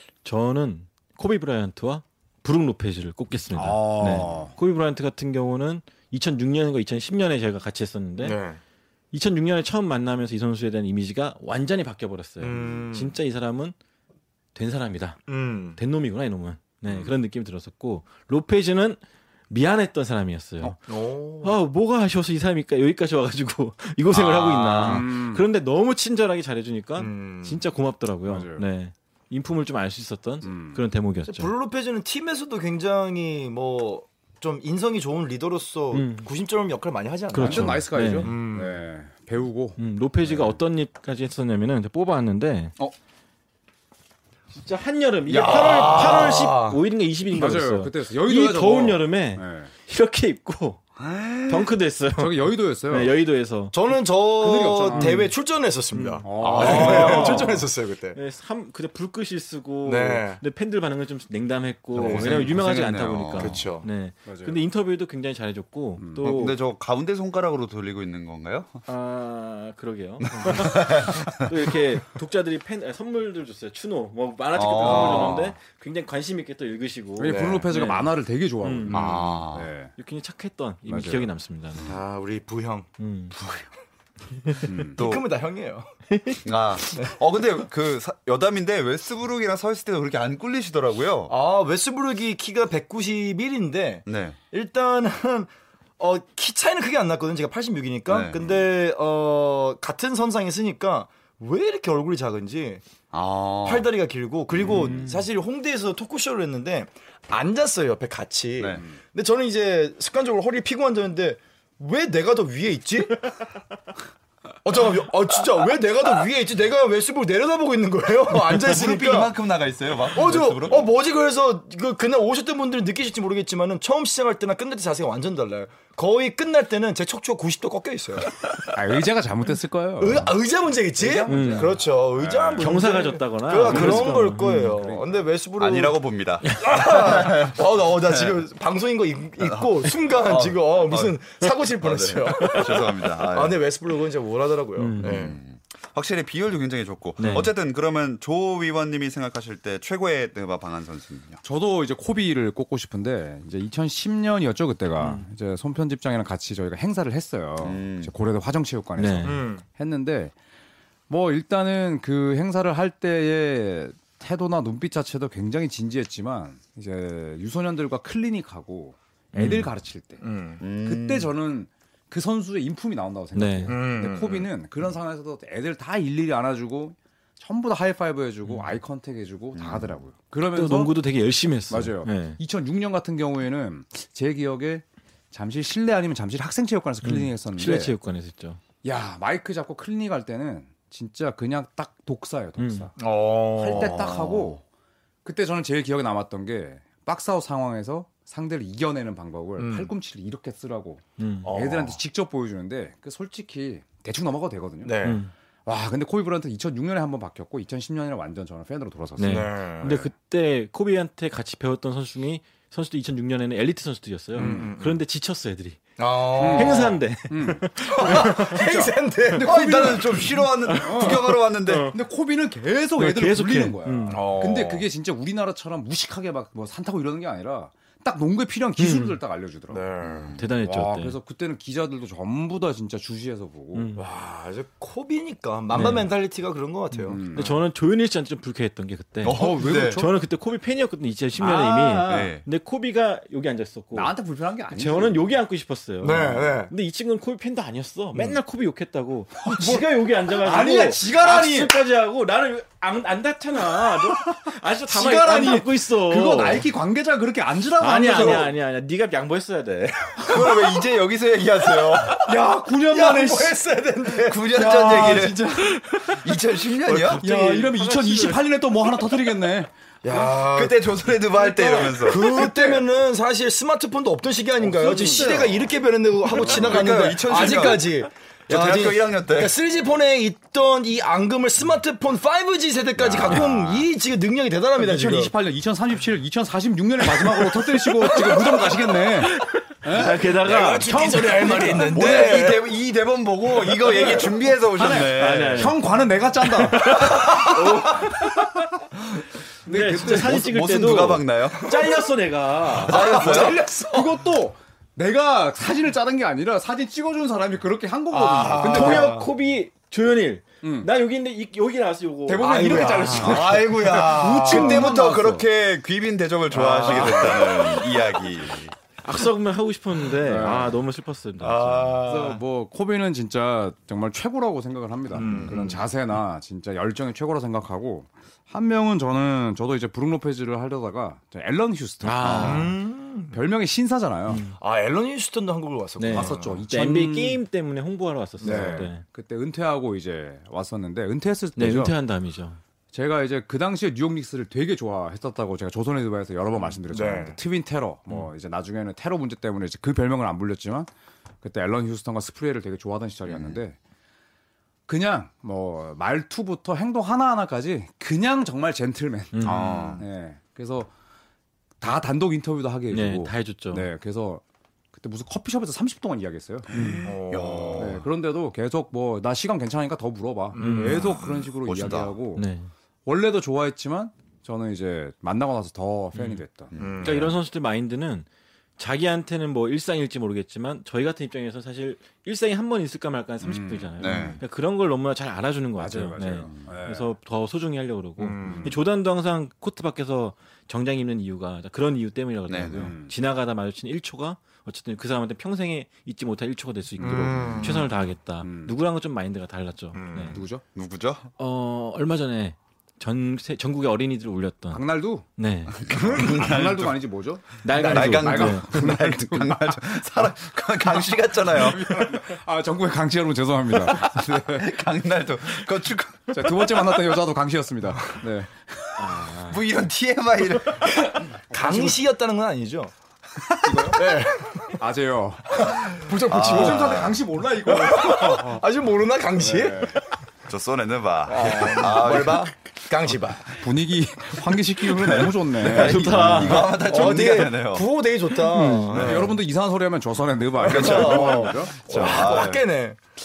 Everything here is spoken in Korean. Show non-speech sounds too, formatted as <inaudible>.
저는 코비 브라이언트와 브룩 로페즈를 꼽겠습니다. 아. 네. 코비 브라이언트 같은 경우는 2006년과 2010년에 제가 같이 했었는데 네. 2006년에 처음 만나면서 이 선수에 대한 이미지가 완전히 바뀌어 버렸어요. 음. 진짜 이 사람은 된 사람이다. 음. 된 놈이구나 이 놈은. 네, 그런 느낌이 들었었고 로페즈는 미안했던 사람이었어요. 오. 아, 뭐가 아쉬워서 이 사람이니까 여기까지 와가지고 <laughs> 이 고생을 아, 하고 있나. 음. 그런데 너무 친절하게 잘해주니까 음. 진짜 고맙더라고요. 맞아요. 네. 인품을 좀 알 수 있었던 음. 그런 대목이었죠. 블루페즈는 팀에서도 굉장히 뭐 좀 인성이 좋은 리더로서 음. 구심점 역할 을 많이 하지 않나요? 그렇죠. 완전 나이스 가이죠. 네. 음. 네. 배우고 음, 로페즈가 어떤 일까지 했었냐면은 제가 뽑아왔는데 어? 진짜 한여름 이게 야. 8월 8월 15일인가 20일인가 맞아요. 그랬어요. 그때였어. 이 여의도야, 저거. 더운 여름에 네. 이렇게 입고 덩크도 했어요. <laughs> 저기 여의도였어요. 네, 여의도에서 저는 그늘이 저 없잖아. 대회 출전했었습니다. 아, <laughs> 네, <laughs> 출전했었어요 그때. 네, 삼 그때 불끝이 쓰고 네. 근데 팬들 반응은 좀 냉담했고 고생- 왜냐면 유명하지 않다 고생했네요. 보니까. 그렇죠. 네. 맞아요. 근데 인터뷰도 굉장히 잘해줬고 또 어, 근데 저 가운데 손가락으로 돌리고 있는 건가요? 아 그러게요. 네. <laughs> 또 이렇게 독자들이 팬 아, 선물들 줬어요. 추노 뭐 만화책 같은 거 아. 선물 줬는데 굉장히 관심 있게 또 읽으시고 왜 네. 브루노페즈가 네. 만화를 되게 좋아하거든요. 음. 아. 네. 굉장히 착했던 이미 맞아요. 기억이 남습니다. 네. 아 우리 부형. 음. 또 그러면 <laughs> 다 형이에요. 아. 어 근데 그 사- 여담인데 웨스브룩이랑 서 있을 때도 그렇게 안 꿀리시더라고요. 아 웨스브룩이 키가 191인데 네. 일단은 <laughs> 어, 키 차이는 크게 안 났거든요. 제가 86이니까. 네. 근데 어, 같은 선상에 쓰니까 왜 이렇게 얼굴이 작은지 아. 팔다리가 길고 그리고 음. 사실 홍대에서 토크쇼를 했는데 앉았어요 옆에 같이. 네. 근데 저는 이제 습관적으로 허리를 피고 앉았는데 왜 내가 더 위에 있지? <laughs> 어 잠깐, 어 진짜 왜 내가 더 위에 있지? 내가 왜 숲을 내려다보고 있는 거예요? <laughs> 앉아 무릎이 있으니까. 이만큼 나가 있어요. 막 어, 저, 웨스브룩? 어, 뭐지, 그래서, 그, 그날 오셨던 분들 느끼실지 모르겠지만은, 처음 시작할 때나 끝날 때 자세가 완전 달라요. 거의 끝날 때는 제 척추가 90도 꺾여 있어요. 아, 의자가 잘못됐을 거예요. 의, 아, 의자 문제겠지? 그렇죠. 의자 문제. 경사가 졌다거나 그, 그런 그랬을 걸 거야. 거예요. 근데 웨스브룩 아니라고 봅니다. 예, 어, 나, 어, 나 지금 방송인 거 입, 고 순간 지금 어, 무슨 사고 칠 뻔했어요. 아, 죄송합니다. 아, 그렇죠. 아, 근데 웨스브룩은 진짜 우월하더라고요. 네. 확실히 비율도 굉장히 좋고. 네. 어쨌든 그러면 조 위원님이 생각하실 때 최고의 드바 방한 선수는요. 저도 이제 코비를 꼽고 싶은데 이제 2010년이었죠 그때가 이제 손편집장이랑 같이 저희가 행사를 했어요. 음. 이제 고려대 화정체육관에서 네. 음. 했는데 뭐 일단은 그 행사를 할 때의 태도나 눈빛 자체도 굉장히 진지했지만 이제 유소년들과 클리닉하고 애들 가르칠 때 음. 그때 저는 그 선수의 인품이 나온다고 생각해요. 네. 음. 근데 코비는 그런 상황에서도 애들 다 일일이 안아주고 전부 다 하이파이브 해주고 아이 컨택 해주고 다 하더라고요. 음. 또 그러면서 농구도 되게 열심히 했어요. 맞아요. 네. 2006년 같은 경우에는 제 기억에 잠실 실내 아니면 잠실 학생체육관에서 클리닝 했었는데 음. 실내체육관에서 했죠. 야 마이크 잡고 클리닝 할 때는 진짜 그냥 딱 독사예요 음. 독사 어. 할 때 딱 하고 그때 저는 제일 기억에 남았던 게 박스아웃 상황에서 상대를 이겨내는 방법을 음. 팔꿈치를 이렇게 쓰라고 음. 어. 애들한테 직접 보여주는데 그 솔직히 대충 넘어가도 되거든요 네. 음. 와 근데 코비 브라이언트 2006년에 한번 바뀌었고 2010년에 완전 저는 팬으로 돌아섰어요 네. 네. 근데 그때 코비한테 같이 배웠던 선수 중에 선수도 2006년에는 엘리트 음, 선수들이었어요. 그런데 지쳤어 애들이. 아. 행사인데 <laughs> <laughs> 행사인데. 어, 나는 좀 쉬러 왔는데 구경하러 왔는데 근데 코비는 계속 네, 애들을 계속해. 돌리는 거야 음. 어. 근데 그게 진짜 우리나라처럼 무식하게 막 뭐 산타고 이러는 게 아니라 딱 농구에 필요한 기술들을 음. 딱 알려주더라고. 요 네. 대단했죠. 와, 그때. 그래서 그때는 기자들도 전부 다 진짜 주시해서 보고. 음. 와, 이제 코비니까 맘바 멘탈리티가 그런 것 같아요. 근데 저는 조현일 씨한테 좀 불쾌했던 게 그때. 어, 왜 네. 그렇죠? 저는 그때 코비 팬이었거든요. 2010년에 아. 이미. 네. 근데 코비가 여기 앉아 있었고 뭐 나한테 불편한 게 아니지. 저는 여기 앉고 싶었어요. 네, 네. 근데 이 친구는 코비 팬도 아니었어. 맨날 코비 욕했다고. 지가 여기 앉아가지고 아니야, 지가라니. 악수까지 하고 나는 안, 안 닿잖아. 너 아직도 다만 지가라니. 안 닿고 있어. 그거 나이키 관계자 그렇게 앉으라고 한 아니야 아니야 거잖아. 아니야 아니야. 네가 양보했어야 돼. 그걸 왜 이제 여기서 얘기하세요? 야, 9년 야, 뭐 만에 씨. 했어야 되는데. 9년 전 얘기를 아, 진짜. <laughs> 어, 2010년이요? 야, 이러면 2028년에 또 뭐 하나 터뜨리겠네. 야, 아, 그때 조선의 드바 할 때 이러면서 그때면은 사실 스마트폰도 없던 시기 아닌가요? 지금 시대가 이렇게 변했는데 하고 지나가는데 그러니까요, 2010년. 아직까지. 저 대학교 1학년 때. 3G 폰에 있던 이 앙금을 스마트폰 5G 세대까지 갖고 온 이 지금 능력이 대단합니다 지금. <laughs> 2028년, 2037, 2046년에 마지막으로 터뜨리시고 지금 무덤 가시겠네. 아, <laughs> 게다가 형 소리 할 말이 오늘 이, 대, 이 대본 보고 이거 얘기 준비해서 오셨네. 아니, 아니. 형 관은 <laughs> 내가 짠다. 근데 진짜 사진 모습- 찍을 모습 때도 누가 박나요? 잘렸어 내가. 잘렸어. 그것도 아, 내가 사진을 짜는 게 아니라 사진 찍어준 사람이 그렇게 한 거거든요. 아. 근데 동혁, 아. 코비, 조현일. 나 여기 있는데 이- 여기 나왔어 요거. 대부분 아이고야. 이렇게 잘렸어. 아이고야. 그때부터 나왔어. 그렇게 귀빈 대접을 좋아하시게 됐다는 이야기. 악수하면 하고 싶었는데 네. 아 너무 슬펐습니다. 그래서 뭐 코비는 진짜 정말 최고라고 생각을 합니다. 음. 그런 자세나 진짜 열정이 최고라 생각하고 한 명은 저는 저도 이제 브룩 로페즈를 하려다가 저 앨런 아. 휴스턴 아, 별명이 음. 신사잖아요. 음. 아 앨런 휴스턴도 한국으로 왔었구나. 네. 왔었죠. 그때 2000 NBA 게임 때문에 홍보하러 왔었어요. 네. 네, 네. 그때 은퇴하고 이제 왔었는데 은퇴했을 네 때죠. 은퇴한 다음이죠. 제가 이제 그 당시에 뉴욕 닉스를 되게 좋아했었다고 제가 조선의 두바에서 여러 번 말씀드렸잖아요. 네. 트윈 테러, 뭐 이제 나중에는 테러 문제 때문에 이제 그 별명을 안 불렸지만 그때 앨런 휴스턴과 스프레이를 되게 좋아하던 시절이었는데 그냥 뭐 말투부터 행동 하나 하나까지 그냥 정말 젠틀맨. 음. 아. 네. 그래서 다 단독 인터뷰도 하게 네, 해주고. 다 해줬죠. 네, 그래서 그때 무슨 커피숍에서 30 동안 이야기했어요. 어. 네, 그런데도 계속 뭐 나 시간 괜찮으니까 더 물어봐. 계속 그런 식으로 멋있다. 이야기하고 네. 원래도 좋아했지만 저는 이제 만나고 나서 더 팬이 됐다. 그러니까 이런 선수들 마인드는 자기한테는 뭐 일상일지 모르겠지만 저희 같은 입장에서 사실 일상이 한 번 있을까 말까 한 30분이잖아요. 네. 그러니까 그런 걸 너무나 잘 알아주는 것 같아요. 음, 맞아요, 맞아요. 네. 네. 음. 그래서 더 소중히 하려고 그러고 이 음. 조단도 항상 코트 밖에서 정장 입는 이유가 그런 이유 때문이라고 그러더라고요. 네, 음. 지나가다 마주친 1초가 어쨌든 그 사람한테 평생에 잊지 못할 1초가 될 수 있도록 음. 최선을 다하겠다. 누구랑은 좀 마인드가 달랐죠. 음. 네. 누구죠? 누구죠? 어, 얼마 전에 전 전국의 어린이들을 울렸던 강날두? 네. 그 강날두가 아니지 뭐죠? 날강 날강도. 날강도. 강날도. 사람 강- 강씨 <laughs> 같잖아요. 아 전국의 강씨 여러분 죄송합니다. 네. 강날도. 그 축구 자, 두 번째 만났던 여자도 강씨였습니다. 네. 뭐 이런 TMI를 강시였다는 건 아니죠? 아재요. 북적북치. 아. 요즘 사람 강씨 몰라 이거. <laughs> 아직 모르나 강시? 저 쏘내는 봐. 아, 얼마? 강시바. 분위기 환기시키기로 너무 아, 좋네. 좋다. 이거 하면 다 어, 정리가 되게 되네요. 음. 구호 되게 좋다. 음. 네, 여러분도 이상한 소리 하면 조선의 느바. 그렇죠. 자, 와, 아, 확 깨네.